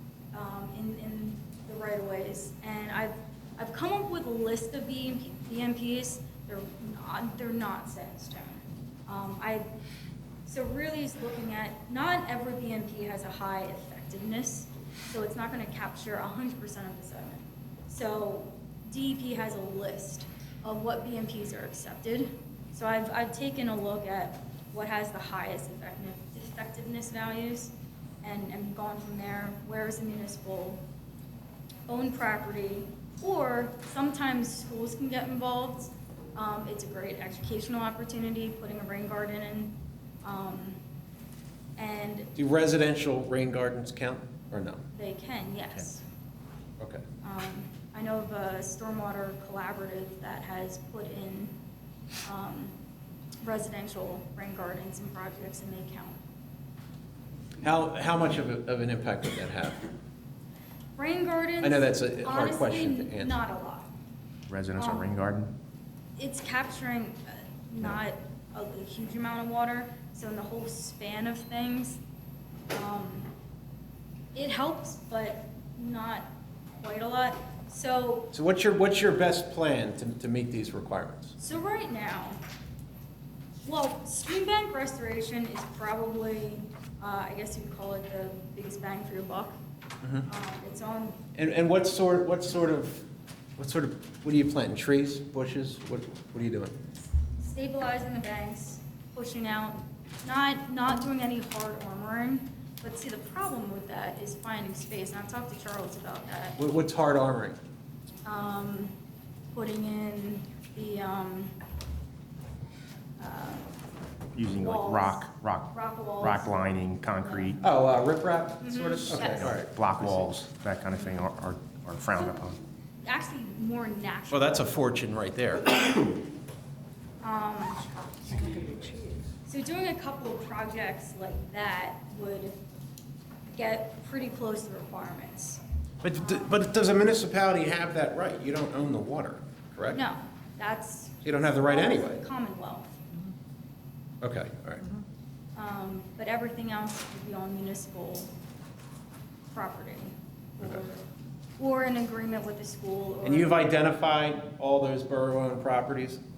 um, in, in the right of ways. And I've, I've come up with a list of BMP BMPs. They're not, they're not set in stone. Um, I, so really is looking at, not every BMP has a high effectiveness, so it's not gonna capture hundred percent of the sediment. So DEP has a list of what BMPs are accepted. So I've, I've taken a look at what has the highest effective, effectiveness values and, and gone from there. Where is the municipal own property? Or sometimes schools can get involved. Um, it's a great educational opportunity, putting a rain garden in. Um, and Do residential rain gardens count or no? they can, yes. Okay. Um, I know of a stormwater collaborative that has put in um, residential rain gardens and projects, and they count. How, how much of, a- of an impact would that have? Rain gardens. I know that's a hard question to Honestly, answer. not a lot. Residence or rain Um, garden? It's capturing uh, not a a huge amount of water, so in the whole span of things, um, it helps, but not quite a lot. So So what's your, what's your best plan to, to meet these requirements? So right now, well, stream bank restoration is probably, uh, I guess you'd call it the biggest bang for your buck. Mm-hmm. Um, It's on, And, and what sort, what sort of, what sort of, what are you planting, trees, bushes? What, what are you doing? stabilizing the banks, pushing out, not, not doing any hard armoring. But see, the problem with that is finding space, and I've talked to Charles about that. What, what's hard armoring? um, putting in the, um, uh, Using like Walls. rock, rock, rock walls. rock lining, concrete, Oh, uh, riprap, sort of? Mhm, Okay, yes. all right. block walls, that kind of thing are- are are frowned upon. Actually, more natural. Well, that's a fortune right there. Um, So doing a couple of projects like that would get pretty close to requirements. But, d- but does a municipality have that right? You don't own the water, correct? No, that's. You don't have the right anyway. Commonwealth, Okay, all right. um, but everything else would be on municipal property. or- Okay. Or an agreement with the school or. And you've identified all those borough-owned properties